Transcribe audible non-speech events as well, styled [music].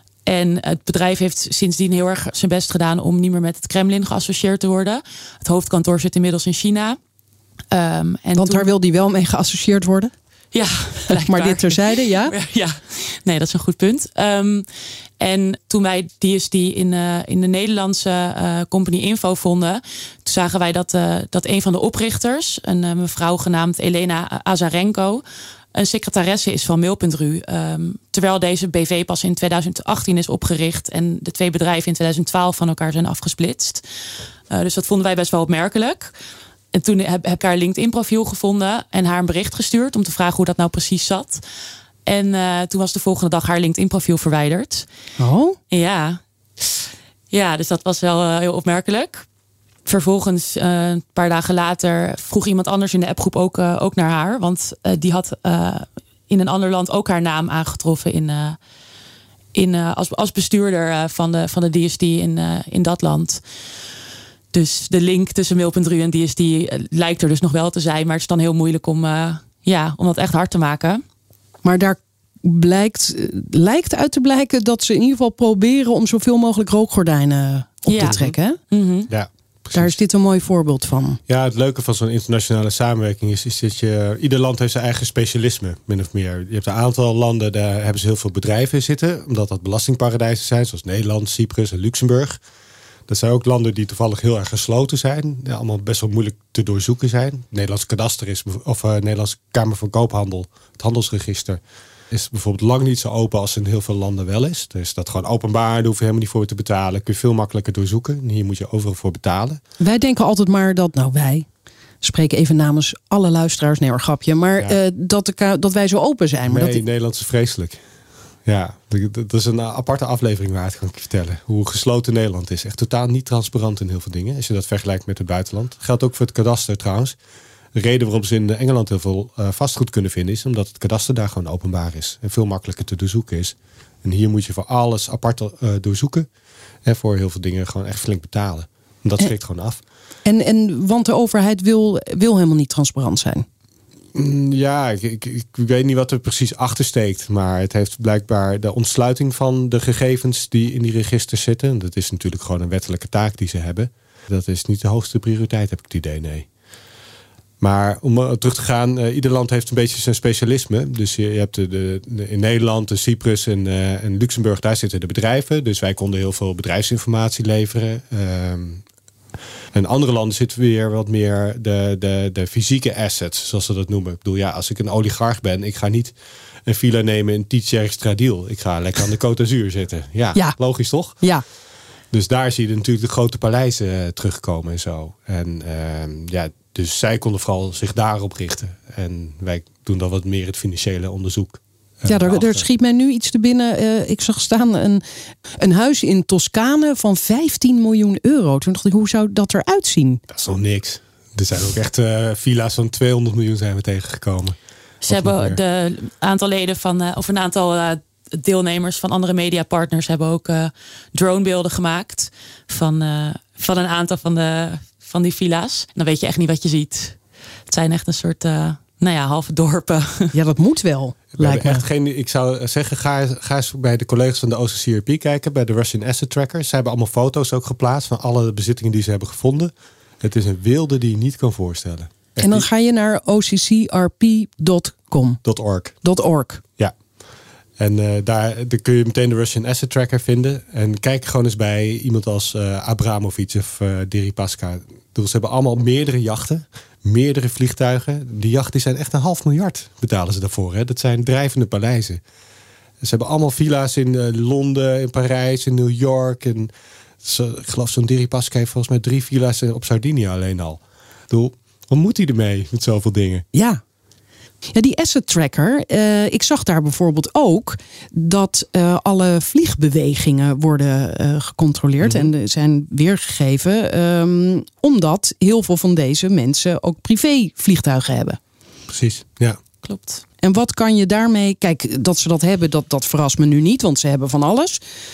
En het bedrijf heeft sindsdien heel erg zijn best gedaan om niet meer met het Kremlin geassocieerd te worden. Het hoofdkantoor zit inmiddels in China. Um, en Want daar wil die wel mee geassocieerd worden? Ja, [laughs] maar dit terzijde, ja? [laughs] Ja, nee, dat is een goed punt. Um, en toen wij DSD in, uh, in de Nederlandse uh, company Info vonden, toen zagen wij dat, uh, dat een van de oprichters, een mevrouw genaamd Elena Azarenko, een secretaresse is van Mail.ru. Um, terwijl deze BV pas in 2018 is opgericht en de twee bedrijven in 2012 van elkaar zijn afgesplitst. Uh, dus dat vonden wij best wel opmerkelijk. En toen heb, heb ik haar LinkedIn-profiel gevonden en haar een bericht gestuurd om te vragen hoe dat nou precies zat. En uh, toen was de volgende dag haar LinkedIn-profiel verwijderd. Oh? Ja. Ja, dus dat was wel uh, heel opmerkelijk vervolgens, uh, een paar dagen later, vroeg iemand anders in de appgroep ook, uh, ook naar haar. Want uh, die had in een ander land ook haar naam aangetroffen in, in, als, als bestuurder van, de, van de DSD in, in dat land. Dus de link tussen Mail.ru en DSD lijkt er dus nog wel te zijn. Maar het is dan heel moeilijk om, ja, om dat echt hard te maken. Maar daar blijkt, lijkt uit te blijken dat ze in ieder geval proberen om zoveel mogelijk rookgordijnen op ja. te trekken. Mm -hmm. Ja. Precies. Daar is dit een mooi voorbeeld van. Ja, het leuke van zo'n internationale samenwerking is, is dat je. Ieder land heeft zijn eigen specialisme, min of meer. Je hebt een aantal landen, daar hebben ze heel veel bedrijven zitten, omdat dat belastingparadijzen zijn, zoals Nederland, Cyprus en Luxemburg. Dat zijn ook landen die toevallig heel erg gesloten zijn. Ja, allemaal best wel moeilijk te doorzoeken zijn. Nederlands kadaster is, of uh, Nederlandse Kamer van Koophandel, het handelsregister is bijvoorbeeld lang niet zo open als in heel veel landen wel is. Dus dat gewoon openbaar, daar hoef je helemaal niet voor te betalen. Kun je veel makkelijker doorzoeken. Hier moet je overal voor betalen. Wij denken altijd maar dat, nou wij, spreek even namens alle luisteraars, nee, grapje. Maar Ja. eh, dat, de, dat wij zo open zijn. Maar nee, dat, Nederland is vreselijk. Ja, dat dat is een aparte aflevering waard, kan ik je vertellen. Hoe gesloten Nederland is. Echt totaal niet transparant in heel veel dingen. Als je dat vergelijkt met het buitenland. Geldt ook voor het kadaster trouwens. De reden waarom ze in Engeland heel veel eh, vastgoed kunnen vinden... is omdat het kadaster daar gewoon openbaar is. En veel makkelijker te doorzoeken is. En hier moet je voor alles apart eh, doorzoeken. En voor heel veel dingen gewoon echt flink betalen. En dat schrikt gewoon af. en, en, want de overheid wil, wil helemaal niet transparant zijn. Mm, Ja, ik, ik, ik weet niet wat er precies achter steekt. Maar het heeft blijkbaar de ontsluiting van de gegevens die in die registers zitten. Dat is natuurlijk gewoon een wettelijke taak die ze hebben. Dat is niet de hoogste prioriteit, heb ik het idee, nee. Maar om eh, terug te gaan, eh, ieder land heeft een beetje zijn specialisme. Dus je, je hebt de, de, de- in Nederland, de Cyprus en, eh, en Luxemburg, daar zitten de bedrijven. Dus wij konden heel veel bedrijfsinformatie leveren. Ehm, in andere landen zitten weer wat meer de, de, de fysieke assets, zoals ze dat noemen. Ik bedoel, ja, als ik een oligarch ben, ik ga niet een villa nemen in Tietjerkstradiel. Ik ga lekker aan de Côte d'Azur zitten. Ja, Ja. logisch toch? Ja, Dus daar zie je natuurlijk de grote paleizen terugkomen en zo. En ehm, ja, dus zij konden vooral zich daarop richten. En wij doen dan wat meer het financiële onderzoek. eh, ja er, daarachter. er schiet mij nu iets te binnen. Eh, ik zag staan een, een huis in Toscane van 15 miljoen euro. Toen dacht ik, hoe zou dat eruit zien? Dat is nog niks. Er zijn ook echt eh, villa's van 200 miljoen zijn we tegengekomen. Ze Of hebben de aantal leden van, eh, of een aantal eh, deelnemers van andere mediapartners hebben ook eh, dronebeelden gemaakt van, eh, van een aantal van, de, van die villa's. En dan weet je echt niet wat je ziet. Het zijn echt een soort, eh, nou ja, halve dorpen. Ja, dat moet wel, We lijkt hebben me. echt geen, ik zou zeggen, ga, ga eens bij de collega's van de OCCRP kijken, bij de Russian Asset Tracker. Ze hebben allemaal foto's ook geplaatst van alle bezittingen die ze hebben gevonden. Het is een wilde die je niet kan voorstellen. Echt En dan niet- ga je naar occrp.com. .org. .org. Ja. En eh, daar, daar kun je meteen de Russian Asset Tracker vinden. En kijk gewoon eens bij iemand als eh Abramovic of eh Deripaska. Bedoel, Ze hebben allemaal meerdere jachten, meerdere vliegtuigen. Die jachten zijn echt een half miljard betalen ze daarvoor. Hè? Dat zijn drijvende paleizen. Ze hebben allemaal villa's in eh, Londen, in Parijs, in New York. En zo, ik geloof zo'n Deripaska heeft volgens mij drie villa's op Sardinië alleen al. Ik wat moet hij ermee met zoveel dingen? Ja. Ja, die asset tracker. eh, ik zag daar bijvoorbeeld ook dat eh, alle vliegbewegingen worden eh, gecontroleerd en eh, zijn weergegeven. ehm, omdat heel veel van deze mensen ook privévliegtuigen hebben. Precies, ja. Klopt. En wat kan je daarmee. Kijk, dat ze dat hebben, dat, dat verrast me nu niet, want ze hebben van alles.